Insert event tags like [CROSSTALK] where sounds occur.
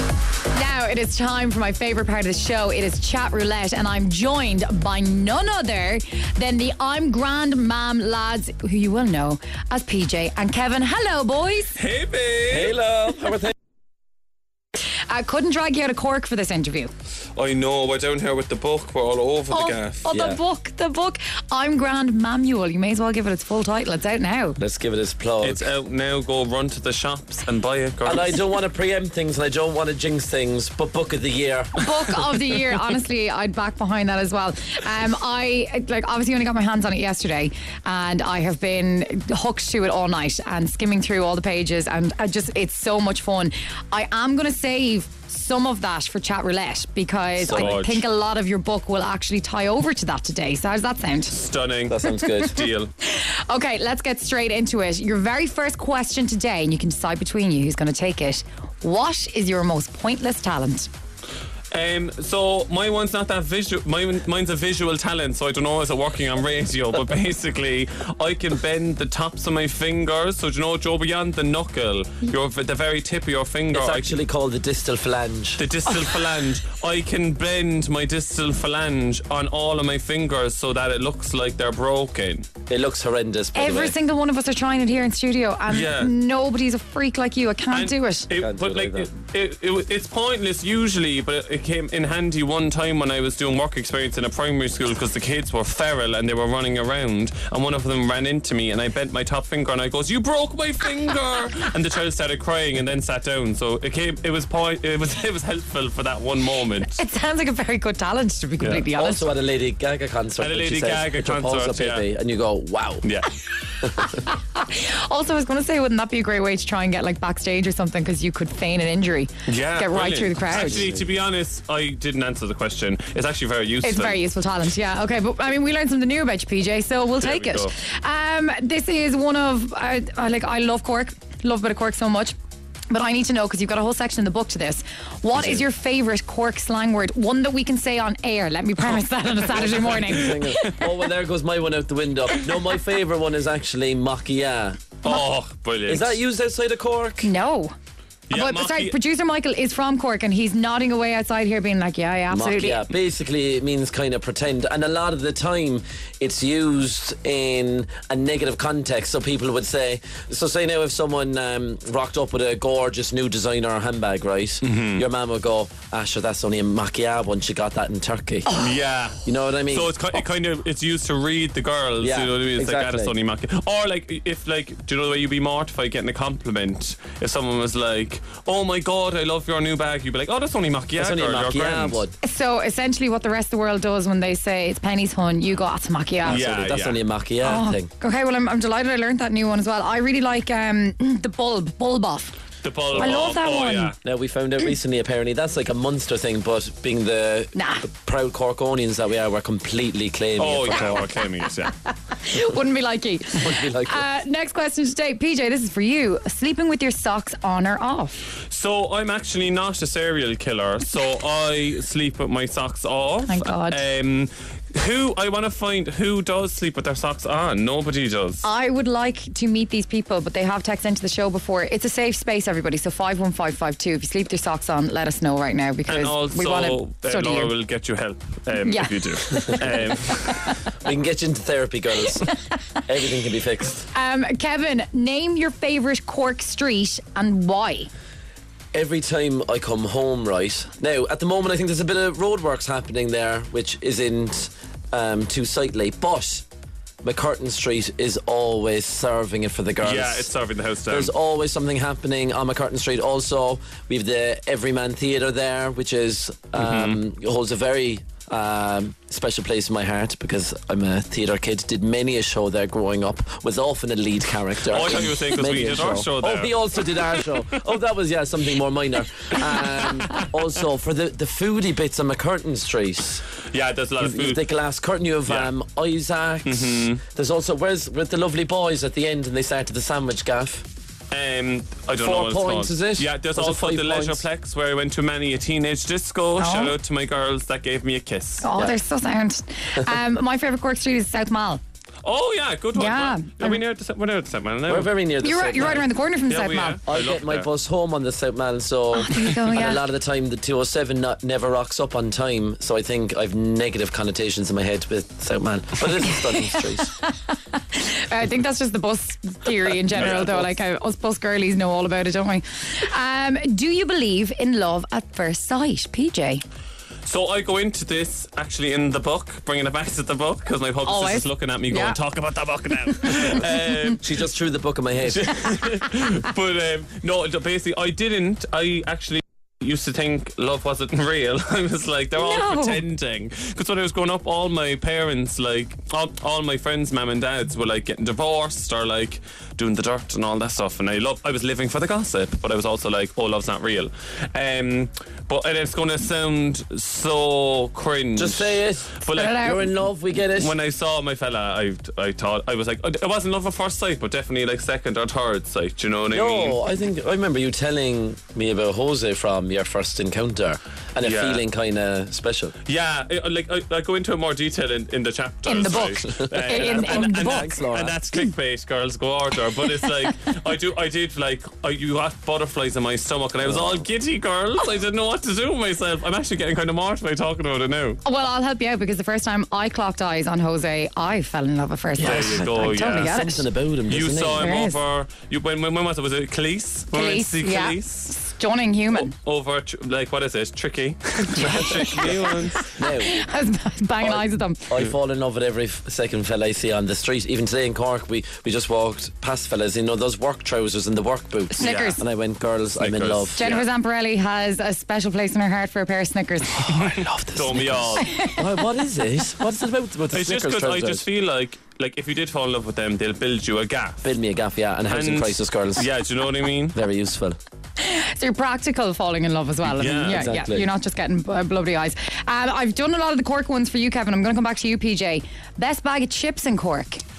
it is time for my favorite part of the show. It is chat roulette, and I'm joined by none other than the I'm Grand Mam lads, who you will know as PJ and Kevin. Hello, boys. Hey, babe. Hey, love. How are things? I couldn't drag you out of Cork for this interview. I know. We're down here with the book. We're all over oh, the gaff. oh, yeah. the book, the book. I'm Grand Mamuel. You may as well give it its full title. It's out now. Let's give it its plug. It's out now. Go run to the shops and buy it, girl. and I don't want to preempt things and I don't want to jinx things, but book of the year. book of the year. Honestly, I'd back behind that as well. Um, I like obviously only got my hands on it yesterday, and I have been hooked to it all night and skimming through all the pages, and I just it's so much fun. I am going to save. Some of that for chat roulette because I Sarge. think a lot of your book will actually tie over to that today. So, how does that sound? Stunning. That sounds good. [LAUGHS] Deal. Okay, let's get straight into it. Your very first question today, and you can decide between you who's going to take it. What is your most pointless talent? Um, so my one's not that visual. Mine, mine's a visual talent, so I don't know is it working on radio, but [LAUGHS] basically I can bend the tops of my fingers. So do you know, Joe, beyond the knuckle, your the very tip of your finger. It's I- actually called the distal phalange. the distal phalange. I can bend my distal phalange on all of my fingers so that it looks like they're broken. It looks horrendous. By the Every way. single one of us are trying it here in studio, and Yeah. nobody's a freak like you. I can't And do it. Can't but do like, it like it, it, it- it's pointless usually, but it came in handy one time when I was doing work experience in a primary school because the kids were feral and they were running around, and one of them ran into me, and I bent my top finger, and I goes, "You broke my finger!" [LAUGHS] and the child started crying and then sat down. So it came. It was point. It was [LAUGHS] it was helpful for that one [LAUGHS] moment. It sounds like a very good talent, to be completely honest. Also at a Lady Gaga concert. At a when she Lady says, Gaga "Put your paws concert, up, baby," yeah. And you go, [LAUGHS] wow. yeah. Also, I was going to say, wouldn't that be a great way to try and get like backstage or something because you could feign an injury, Yeah, get right brilliant. through the crowd. Actually, to be honest, I didn't answer the question. It's actually very useful. It's very useful talent, yeah. Okay, but I mean, we learned something new about you, PJ, so we'll There take we it. go. Um, this is one of, uh, uh, like, I love Cork, love a bit of Cork so much. But I need to know because you've got a whole section in the book to this. What is your favourite Cork slang word? One that we can say on air. Let me premise that on a Saturday [LAUGHS] morning. oh, well, there goes my one out the window. No, my favourite one is actually Makia. Oh, brilliant! Is that used outside of Cork? No. Yeah, but, Maki- sorry, producer Michael is from Cork and he's nodding away outside here, being like, "Yeah, yeah, absolutely." Machia. Basically, it means kind of pretend, and a lot of the time, it's used in a negative context. So people would say, so say now if someone um, rocked up with a gorgeous new designer handbag, right? Mm-hmm. Your mum would go, Asher, that's only a Makia one. She got that in Turkey. Oh. Yeah. You know what I mean? So it's ki- it kind of it's used to reed the girls. Yeah, you know what I mean? It's like that is exactly. Sonny Mackey. Or like if like do you know the way you'd be mortified getting a compliment if someone was like, "Oh my god, I love your new bag," you'd be like, "Oh, that's only Mackey. That's only a girl, you're Makia grand." one. So essentially, what the rest of the world does when they say it's pennies hun, you go that's macchiato. Yeah, That's yeah. only a Makia Oh, thing. okay, well, I'm, I'm delighted I learned that new one as well. I really like um, [CLEARS THROAT] the bulb, bulb off. [LAUGHS] The bulb. I love of- that oh, one. [LAUGHS] Yeah. Now we found out recently. Apparently, that's like a monster thing. But being the, Nah. the proud Corkonians that we are, we're completely claiming Oh it for yeah, Cork. we're claiming it. Yeah. Wouldn't be like you. [LAUGHS] Wouldn't be like Uh, next question today, PJ. This is for you. Sleeping with your socks on or off? So I'm actually not a serial killer. So I sleep with my socks off. Thank God. Um, who I want to find who does sleep with their socks on? Nobody does. I would like to meet these people, but they have texted into the show before. It's a safe space, everybody. So five one five five two. If you sleep with your socks on, let us know right now because and also, we want to uh, study Laura you. will get you help um, Yeah. if [LAUGHS] you do. Um, We can get you into therapy, girls. Everything can be fixed. Um, Kevin, name your favourite Cork street and why. Every time I come home, right now, at the moment, I think there's a bit of roadworks happening there, which isn't um, too sightly. But McCurtain Street is always serving it for the girls. Yeah, it's serving the house um, down. There's always something happening on McCartan Street. Also, we have the Everyman Theatre there, which is um, Mm-hmm. holds a very um, special place in my heart because I'm a theatre kid. Did many a show there growing up. Was often a lead character. Oh, I thought you were saying 'cause Many we a did our show there. Oh, we also did our show. Oh, that was yeah something more minor. [LAUGHS] Um, also, for the the foodie bits on McCurtain Street. yeah, there's a lot of food. The glass curtain you have Yeah. Mm-hmm. um, Isaac's. There's also where's with the lovely boys at the end and they started the sandwich gaff. Um, I don't Four know what it's points, called. is it? Yeah, there's Or is it also five the points? Oh. Leisureplex where I went to many a teenage disco. Shout out to my girls that gave me a kiss. Oh, Yeah. they're so sound. Um, my favourite Cork street is South Mall. Oh yeah, good one. Yeah. Wow. Are we near the set? We're near the set, man. We're very near the You're, South right, you're right Mall. around the corner from Yeah, South we Mall. are. I I love get my that. bus home on the South Mall, so Oh, there you go, and yeah. a lot of the time the 207 not, never rocks up on time. So I think I've negative connotations in my head with South Mall, [LAUGHS] but it is a stunning street. I think that's just the bus theory in general, Yeah, though. bus. Like I, us bus girlies know all about it, don't we? Um, do you believe in love at first sight, PJ? So I go into this actually in the book, bringing it back to the book because my publicist Always. is looking at me going, Yeah. "Talk about the book now." [LAUGHS] um, She just threw the book in my head. but um, no, th- basically, I didn't. I actually used to think love wasn't [LAUGHS] real. I was like, they're all No. pretending. Because when I was growing up, all my parents, like, all, all my friends' mum and dads were like getting divorced or like doing the dirt and all that stuff. And I love, I was living for the gossip, but I was also like, oh, love's not real. Um, but and it's going to sound so cringe. Just say [LAUGHS] it. But like, it out. You're in love. We get it. when I saw my fella, I, I thought I was like, I wasn't love at first sight, but definitely like second or third sight. Do you know what I mean? No, I think I remember you telling me about Jose from your first encounter and it Yeah. feeling kind of special. Yeah, I, I- like I, I go into it more detail in, in the chapter In the sorry. book. [LAUGHS] In- Uh, and- in and- the and book. that's- Laura. and that's clickbait, girls go order. But it's like I do, I did like I, you got butterflies in my stomach, and I was all giddy, girls. I didn't know what to do with myself. I'm actually getting kind of mortified talking about it now. Well, I'll help you out because the first time I clocked eyes on Jose, I fell in love at first sight. There you go, I totally yeah. get Something it. about him. You doesn't saw he? him There is. over. You, when, when when was it? Was it Cleese? When we went to see Khalees, yeah. Khalees? Stunning human. [LAUGHS] Over tr- like what is it? Tricky. [LAUGHS] Tricky ones. Now, I was banging eyes at them. I fall in love with every f- second fella I see on the street. Even today in Cork, we, we just walked past fellas, you know, those work trousers and the work boots. Snickers. And I went, girls, I'm in Snickers. [LAUGHS] love. Jennifer Zamparelli has a special place in her heart for a pair of Snickers. Oh, I love this. Don't [LAUGHS] we all? Why, what is it? What's it about, about the It's just Snickers because I trousers? just feel like like if you did fall in love with them, they'll build you a gap. Build me a gaff, yeah, and housing And- crisis, girls. Yeah, do you know what I [LAUGHS] mean? Very useful. So you're practical falling in love as well. I mean, Yeah, yeah, exactly. yeah. You're not just getting uh, blubbery eyes. Um, I've done a lot of the Cork ones for you, Kevin. I'm going to come back to you, PJ. Best bag of chips in Cork.